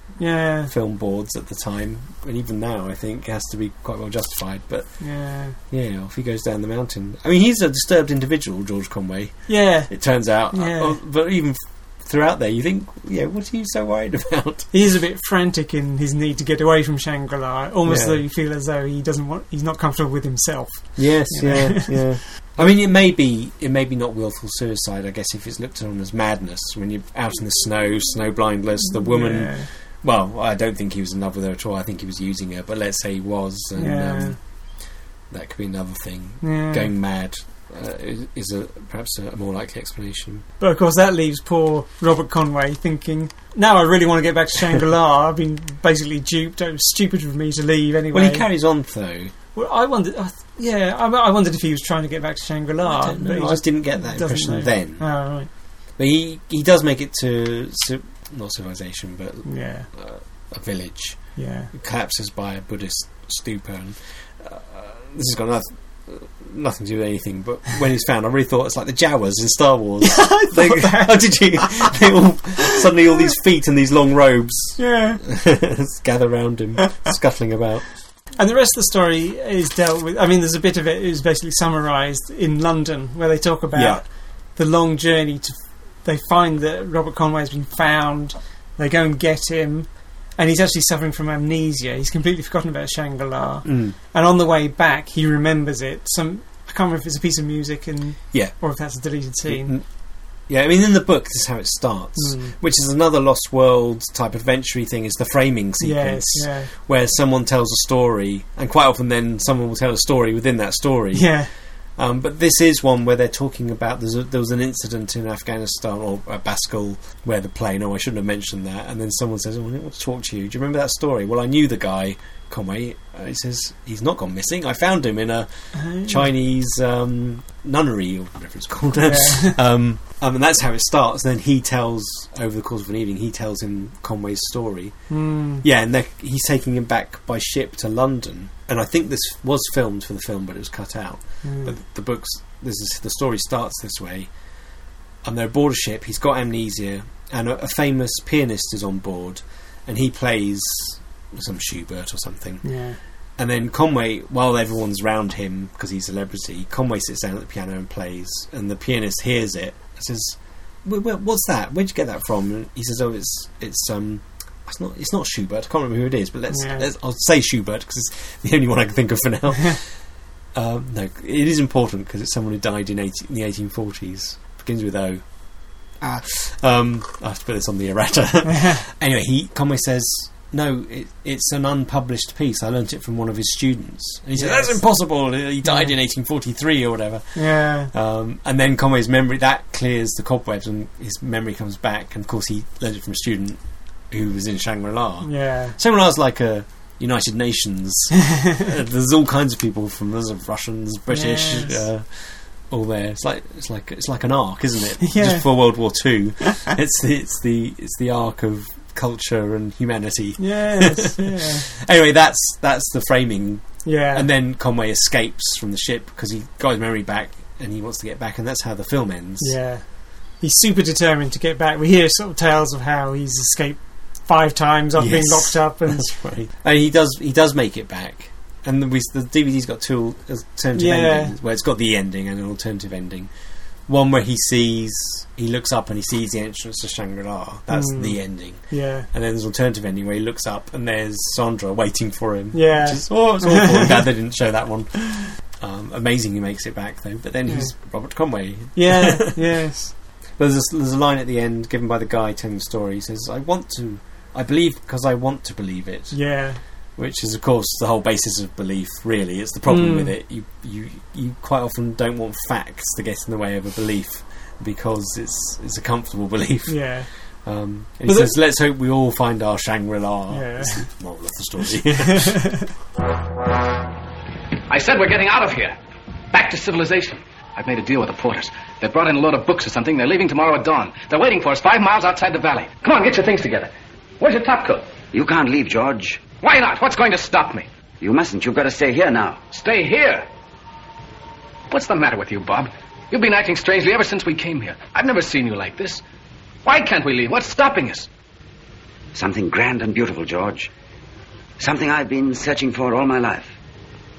Yeah, film boards at the time, and even now, I think, has to be quite well justified. But yeah, yeah, you know, if he goes down the mountain, I mean, he's a disturbed individual, George Conway. yeah. It turns out, Yeah. Uh, but even f- throughout there, you think, yeah, what are you so worried about? He is a bit frantic in his need to get away from Shangri La. Almost Yeah. though you feel as though he doesn't want, he's not comfortable with himself. Yes, Yeah. yeah, yeah. I mean, it may be it may be not willful suicide, I guess, if it's looked on as madness when you're out in the snow, snow blindless. The woman Yeah. Well, I don't think he was in love with her at all. I think he was using her, but let's say he was, and Yeah. Hmm. um, that could be another thing. yeah. Going mad uh, is, is a perhaps a more likely explanation. But of course, that leaves poor Robert Conway thinking, now I really want to get back to Shangri La. I've been basically duped. It was stupid of me to leave anyway. Well, he carries on though. Well, I wondered, I th- yeah, I, I wondered if he was trying to get back to Shangri La. I, don't know. Ah, but he I just just didn't get that doesn't impression know. then. Oh, right. But he he does make it to ci- not civilization, but Yeah, uh, a village. yeah. It collapses by a Buddhist stupor. And, uh, this has got nothing. Nothing to do with anything, but when he's found, I really thought it's like the Jawas in Star Wars. I They, oh, did you? They all, suddenly, all these feet and these long robes Yeah. gather round him, scuttling about. And the rest of the story is dealt with. I mean, there's a bit of it is basically summarised in London, where they talk about Yeah. the long journey to. They find that Robert Conway's been found. They go and get him, and he's actually suffering from amnesia. He's completely forgotten about Shangri La, Mm. and on the way back, he remembers it. Some I can't remember if it's a piece of music and Yeah. or if that's a deleted scene. Mm. Yeah, I mean, in the book, this is how it starts, Mm. which is another Lost World type adventure thing, is the framing Yes, sequence, yeah, where someone tells a story, and quite often then someone will tell a story within that story. yeah, Um, but this is one where they're talking about there's a, there was an incident in Afghanistan or at Baskal where the plane. Oh, I shouldn't have mentioned that. And then someone says, "Oh, I want to talk to you. Do you remember that story?" Well, I knew the guy Conway. Uh, he says he's not gone missing. I found him in a Uh, Chinese um, nunnery or whatever it's called. Yeah. um, um, and that's how it starts. And then he tells over the course of an evening, he tells him Conway's story. Mm. Yeah, and they're- he's taking him back by ship to London. And I think this was filmed for the film, but it was cut out. Mm. But the books, this is, the story starts this way. And they're aboard a ship. He's got amnesia, and a, a famous pianist is on board, and he plays some Schubert or something. yeah, And then Conway, while everyone's round him because he's a celebrity, Conway sits down at the piano and plays. And the pianist hears it and says, "Wh- wh- "What's that? Where'd you get that from?" And he says, "Oh, it's it's um." It's not. It's not Schubert. I can't remember who it is, but let's. Yeah. let's I'll say Schubert because it's the only one I can think of for now. Um, no, it is important because it's someone who died in, 18, in the 1840s. Begins with O. Ah, um, I have to put this on the errata. anyway, he Conway says, "No, it, it's an unpublished piece. I learnt it from one of his students." And he says, Yes. "That's impossible. He died in 1843 or whatever." yeah. Um, and then Conway's memory that clears the cobwebs, and his memory comes back. And of course, he learnt it from a student who was in Shangri La. Yeah, Seminars like a United Nations. Uh, there's all kinds of people from there's Russians, British, Yes. uh, all there. It's like it's like it's like an arc, isn't it? Yeah. Just before World War Two, it's the, it's the it's the arc of culture and humanity. yes, yeah, Anyway, that's that's the framing. yeah. And then Conway escapes from the ship because he got his memory back and he wants to get back, and that's how the film ends. Yeah. He's super determined to get back. We hear sort of tales of how he's escaped five times after being Yes. locked up and That's right. And he does he does make it back. And the, we, the DVD's got two al- alternative Yeah. endings. Well, it's got the ending and an alternative ending. One where he sees, he looks up and he sees the entrance to Shangri La. That's Mm. the ending. yeah. And then there's an alternative ending where he looks up and there's Sandra waiting for him. Yeah. Which is, oh, it's awful. I'm glad they didn't show that one. Um, amazing he makes it back, though. But then Yeah. he's Robert Conway. Yeah, yes. There's a, there's a line at the end given by the guy telling the story. He says, I want to. I believe because I want to believe it Yeah. which is of course the whole basis of belief really it's the problem Mm. with it you, you you quite often don't want facts to get in the way of a belief because it's it's a comfortable belief Yeah. um, and But he the- says let's hope we all find our Shangri-La Yeah. It's the moral of the story I said we're getting out of here. Back to civilization. I've made a deal with the porters. They brought in a load of books or something. They're leaving tomorrow at dawn. They're waiting for us five miles outside the valley. Come on, get your things together. Where's your top coat? You can't leave, George. Why not? What's going to stop me? You mustn't. You've got to stay here now. Stay here. What's the matter with you, Bob? You've been acting strangely ever since we came here. I've never seen you like this. Why can't we leave? What's stopping us? Something grand and beautiful, George. Something I've been searching for all my life.